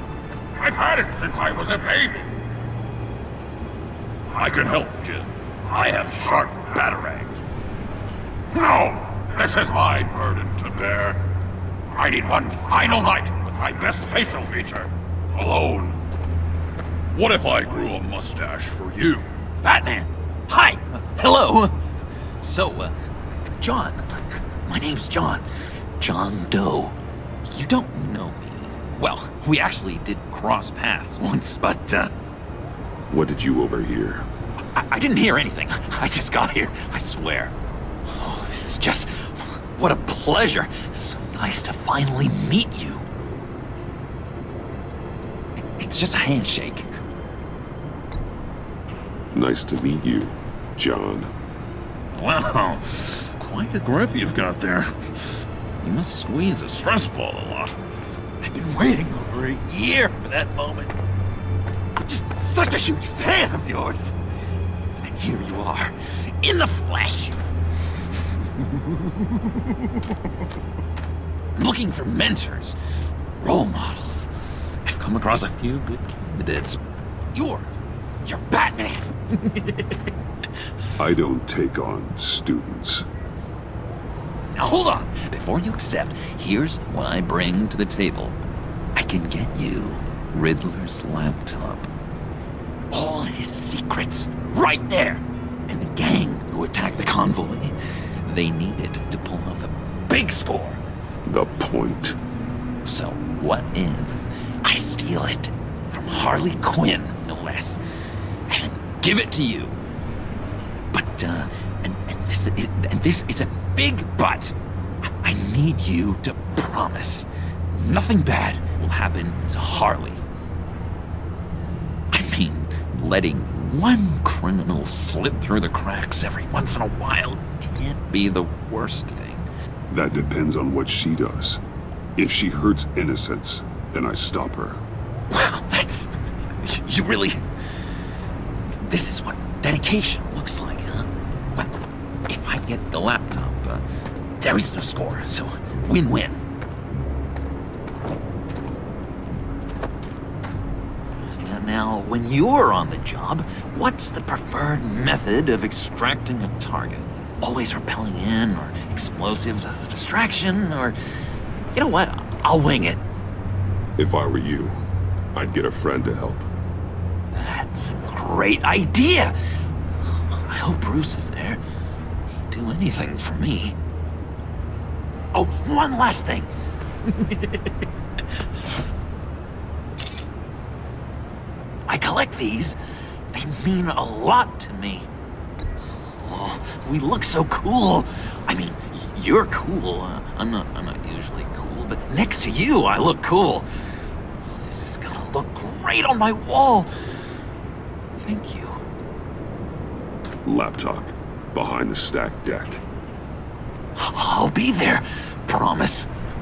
No, this is my burden to bear. I need one final night with my best facial feature. Alone. What if I grew a mustache for you? Batman! Hi! Uh, hello! So, uh, John. My name's John. John Doe. You don't know me. Well, we actually did cross paths once, but, uh... What did you overhear? I, I didn't hear anything. I just got here, I swear. This is just... What a pleasure. So nice to finally meet you. It's just a handshake. Nice to meet you, John. Wow, quite a grip you've got there. You must squeeze a stress ball a lot. I've been waiting over a year for that moment. I'm just such a huge fan of yours. And here you are, in the flesh. I'm looking for mentors, role models. I've come across a few good candidates. You're, you're Batman. I don't take on students. Now hold on. Before you accept, here's what I bring to the table. I can get you Riddler's laptop. All his secrets, right there. And the gang who attacked the convoy, they needed to pull off a big score. The point. So what if I steal it from Harley Quinn, no less, and give it to you? But, uh, and, and, this, is, and this is a big but. I need you to promise nothing bad will happen to Harley. I mean, letting one criminal slip through the cracks every once in a while can't be the worst thing. That depends on what she does. If she hurts innocents, then I stop her. Wow, that's... You really... This is what dedication looks like, huh? But if I get the laptop, uh, there is no score, so win-win. Now, when you're on the job, what's the preferred method of extracting a target? Always rappelling in, or explosives as a distraction, or... You know what? I'll wing it. If I were you, I'd get a friend to help. That's a great idea! I hope Bruce is there. He'd do anything for me. Oh, one last thing. I collect these. They mean a lot to me. Oh, we look so cool. I mean, you're cool. Uh, I'm not. I'm not usually cool, but next to you, I look cool. This is gonna look great on my wall. Thank you. Laptop. Behind the stacked deck. I'll be there. Promise.